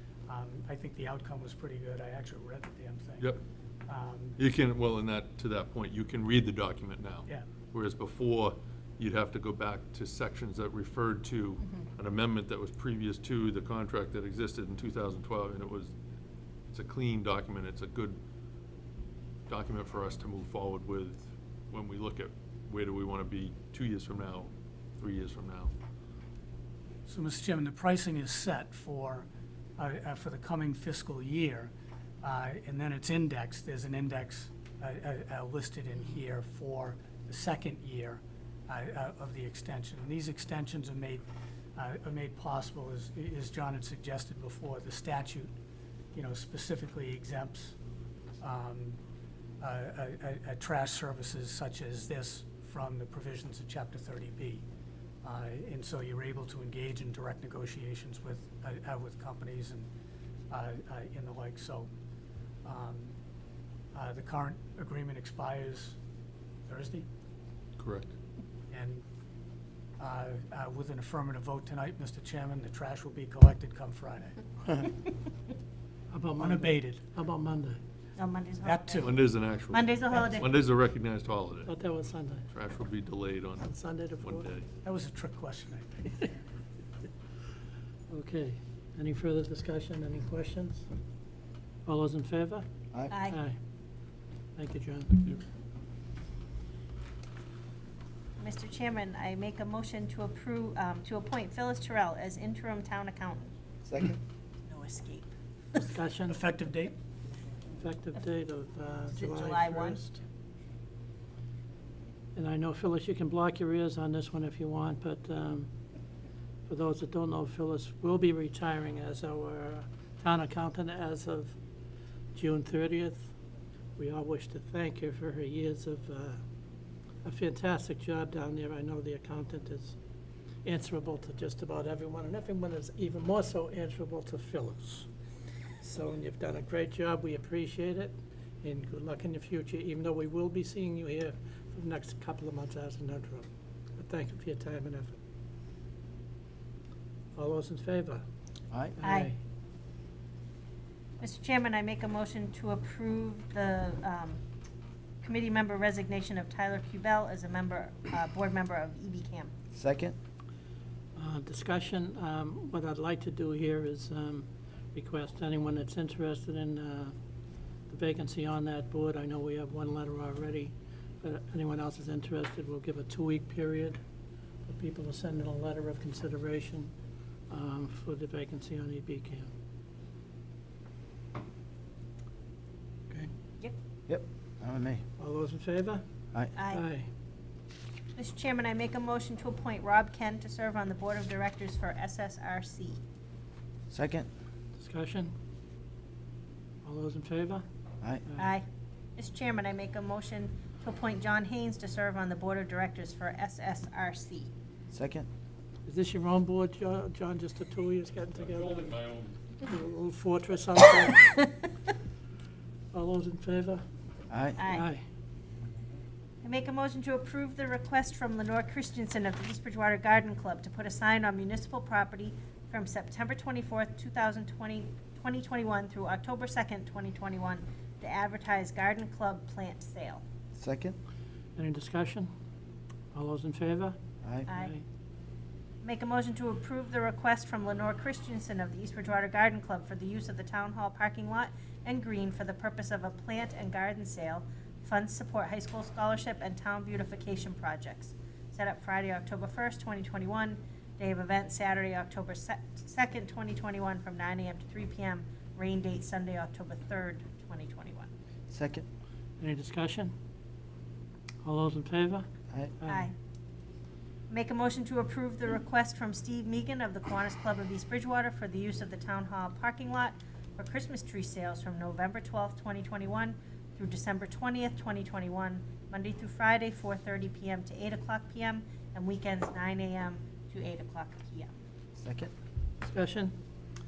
um, I think the outcome was pretty good. I actually read the damn thing. Yep. Um, You can, well, in that, to that point, you can read the document now. Yeah. Whereas before, you'd have to go back to sections that referred to an amendment that was previous to the contract that existed in two thousand twelve, and it was, it's a clean document, it's a good document for us to move forward with when we look at where do we want to be two years from now, three years from now. So, Mr. Chairman, the pricing is set for, uh, uh, for the coming fiscal year, uh, and then it's indexed, there's an index uh, uh, uh, listed in here for the second year uh, uh, of the extension. And these extensions are made, uh, are made possible, as, as John had suggested before, the statute, you know, specifically exempts um, uh, uh, uh, trash services such as this from the provisions of Chapter 30B. Uh, And so you're able to engage in direct negotiations with, uh, uh, with companies and, uh, uh, and the like. So um, uh, the current agreement expires Thursday, Correct. and uh, uh, with an affirmative vote tonight, Mr. Chairman, the trash will be collected come Friday, How about Monday? unabated. How about Monday? No, Monday's a That holiday. too. Monday's an actual. Monday's a holiday. Monday's a recognized holiday. Thought that was Sunday. Trash will be delayed on Sunday the one fourth. day. That was a trick question, I think. Okay. Any further discussion? Any questions? All those in favor? Aye. Thank you, John. Mr. Chairman, I make a motion to approve, um, to appoint Phyllis Terrell as interim town accountant. Second? No escape. Discussion, Effective date? effective date of uh, Is it July July 1? 1st. And I know, Phyllis, you can block your ears on this one if you want, but um, for those that don't know, Phyllis will be retiring as our town accountant as of June 30th. We all wish to thank her for her years of uh, a fantastic job down there. I know the accountant is answerable to just about everyone, and everyone is even more so answerable to Phyllis. So, and you've done a great job, we appreciate it, and good luck in the future, even though we will be seeing you here for the next couple of months as an interim. But thank you for your time and effort. All those in favor? Aye. Aye. Mr. Chairman, I make a motion to approve the um, committee member resignation of Tyler Cubell as a member, uh, board member of EB Cam. Second? Uh, Discussion, um, what I'd like to do here is um, request anyone that's interested in uh, the vacancy on that board, I know we have one letter already, but if anyone else is interested, we'll give a two-week period for people to send in a letter of consideration um, for the vacancy on E EB Cam. Okay, Yep. Yep. I'm a me. all those in favor? Aye. Aye. Aye. Mr. Chairman, I make a motion to appoint Rob Kent to serve on the board of directors for SSRC. Second? Discussion? All those in favor? Aye. Aye. Mr. Chairman, I make a motion to appoint John Haynes to serve on the board of directors for SSRC. Second? Is this your own board, Jo- John, just the two of you getting together? Building my own A little fortress out there. All those in favor? Aye. Aye. I make a motion to approve the request from Lenore Christensen of the East Bridgewater Garden Club to put a sign on municipal property from September 24th, 2020, 2021 through October 2nd, 2021, to advertise garden club plant sale. Second? Any discussion? All those in favor? Aye. Aye. Make a motion to approve the request from Lenore Christensen of the East Bridgewater Garden Club for the use of the town hall parking lot and green for the purpose of a plant and garden sale. Funds support high school scholarship and town beautification projects. Set up Friday, October first, twenty twenty-one. Day of event Saturday, October second, twenty twenty-one, from nine AM to three PM. Rain date Sunday, October third, twenty twenty-one. Second? Any discussion? All those in favor? Aye. Aye. Make a motion to approve the request from Steve Meagan of the Kiwanis Club of East Bridgewater for the use of the town hall parking lot for Christmas tree sales from November twelfth, twenty twenty-one through December twentieth, twenty twenty-one, Monday through Friday, four thirty PM to eight o'clock PM, and weekends, nine AM to eight o'clock PM. Second? Discussion?